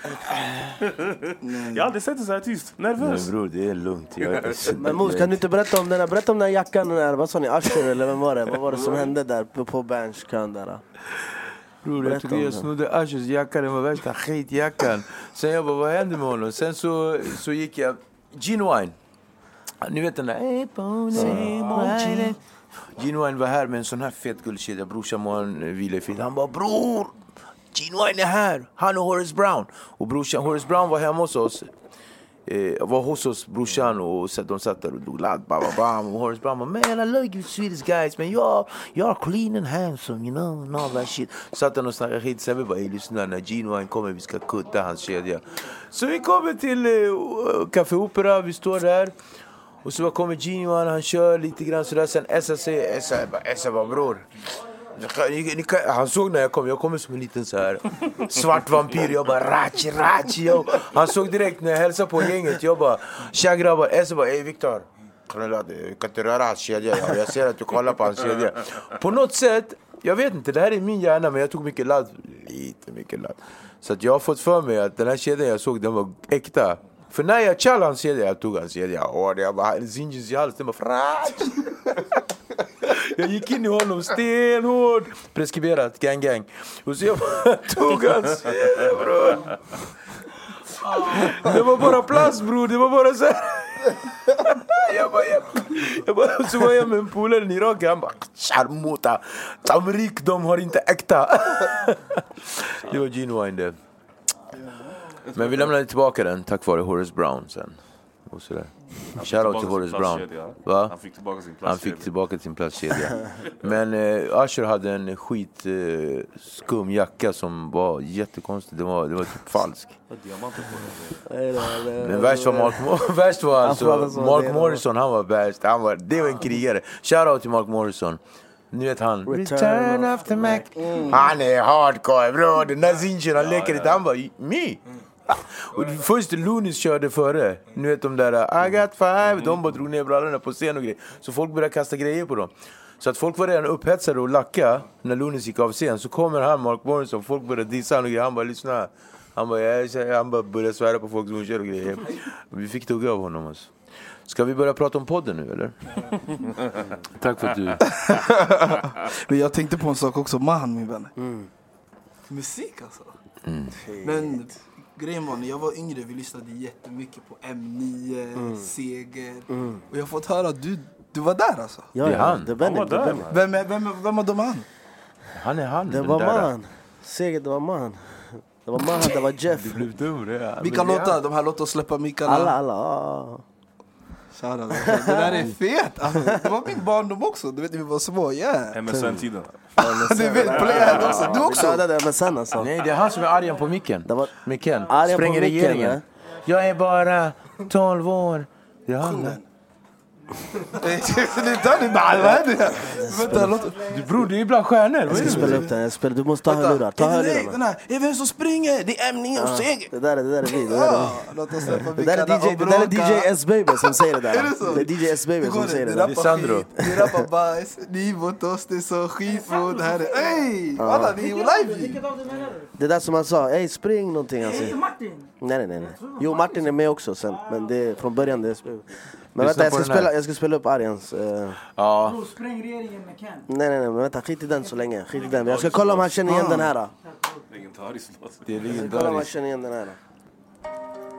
Jag har aldrig sett dig så här tyst. Nervös. men bror, det är lugnt. Jag är, Men Mos, kan du inte berätta om den här, berätta om den här jackan, den här, vad sa ni, Usher eller vem var det? Vad var det som hände där på, på Berns-kön där? Bror, jag snodde Ushers jacka, den var värsta skitjackan. Sen jag bara, vad hände med honom? Sen så, så gick jag, Gin Wine. Ni vet den där... Mm. Genuine var här med en sån här fet guldkedja. Brorsan må han vila i frid. Han bara bror! Genuine är här! Han och Horace Brown. Och brorsan, Horace Brown var hemma hos oss. Eh, var hos oss, brorsan, och så, de satt där och drog ladd. Bam, bam, bam. Och Horace Brown bara, man I love you Swedish guys, man jag, are, clean and handsome, you know, and all that shit. Satt han och snackade skit. Sen vi bara, ey lyssna, när Genuine kommer vi ska kutta hans kedja. Så vi kommer till eh, Café Opera, vi står där. Och så kommer Genuine, han kör lite grann sådär. Sen Essa säger, Essa bara, Essa bara bror. Ni ni- kan- Han såg när jag kom, jag kommer som en liten så här svart vampyr. Jag bara rachi rachi. yo. Han såg direkt när jag hälsade på gänget. Jag bara tja grabbar. Esse bara ey Viktor. Du kan inte röra hans kedja. Jag, ser att du kollar på hans kedja. På något sätt, jag vet inte, det här är min hjärna men jag tog mycket ladd. Lite mycket ladd. Så att jag har fått för mig att den här kedjan jag såg den var äkta. För när jag tjallade hans kedja, jag tog hans kedja. Jag bara, zinjis i halsen. Den bara fratsch. Jag gick in i honom stenhårt. Preskriberat, gang gang. Och så jag tog hans bror. Det var bara plast bror, det var bara så här. Jag bara, jag, jag bara, så var jag med en polare i Irak, han bara Charmota, Tamrik de har inte äkta. Det var genuine det. Men vi lämnade tillbaka den tack vare Horace Brown sen. Och sådär. Shoutout till Horace Brown. Va? Han fick tillbaka sin Han fick tillbaka sin plastkedja. Men eh, Usher hade en skit eh, skum jacka som var jättekonstig. Det var, det var typ falsk. Men värst var Mark, värst var alltså Mark det- Morrison, han var värst. Han var, det var en krigare. Shoutout till Mark Morrison. Ni vet han. Return of the Mac. Han är hardcore bror. Den där zinchen han leker inte. Han bara me. Och först Loonies körde före. Ni vet de där I got five. De bara drog ner brallorna på scen och grejer. Så folk började kasta grejer på dem. Så att folk var redan upphetsade och lacka när Loonies gick av scen. Så kommer han, Mark Morrison, folk började dissa honom och grejer. Han bara lyssna. här." Han bara, jag, han bara började svära på folk som kör och grejer. Vi fick tugga av honom alltså. Ska vi börja prata om podden nu eller? Tack för att du... Men jag tänkte på en sak också, Mahan min vän. Musik alltså. Men grejen var när jag var yngre, vi lyssnade jättemycket på M9, Seger. Och jag har fått höra att du, du var där alltså. Ja, Det är han. Det är Benny, Han var är där. Vem, är, vem, är, vem av dem är han? Han är han. Det var där. man. Seger, det var man. Det var man, det var Jeff. Du blev dum det. Vilka låtar? De här låt oss släppa mickarna. Alla, alla. Ah. Shoutout. Det där är fet! Alltså, det var min barndom också, du vet när vi var små. Yeah. MSN-tiden. Du vet, Playhead också. Du också? dödade MSN alltså. Nej, det är han som är argen på micken. Det var Micken. Spränger regeringen. ja. Jag är bara 12 år. Det är han. Sluta nu Bahal, vad händer? Vänta, låt... Du bror, det är bland stjärnor. Jag ska spela upp den. Jag spelar, du måste ta hörlurar. Ta det hörlurarna. Den här, är vem som springer? Det är M9 och Seger. Det där, är- det där är vi. Det där är vi. Det där är DJ, det där är. DJ S-baby som säger det där. Är det? Det är DJ S-baby som säger det där. Det är Sandro. ni rappar bajs, ni mot oss, det är så skit mot... Det här är... Ey! Walla, ni är live ju! Det är där som han sa, ey spring någonting. Han säger. Martin! Nej, nej, nej, nej. Jo, Martin är med också sen. Men det är, från början det är S-baby. Men vänta, jag ska, spela, jag ska spela upp Arians. eh, Ja. Spräng regeringen med Ken. nej, nej, nej, men vänta. Skit i den så länge. Skit i den. Jag ska kolla om han känner igen den här. Legendarisk låt. Det är Jag ska kolla om han legendariskt. känner igen den här.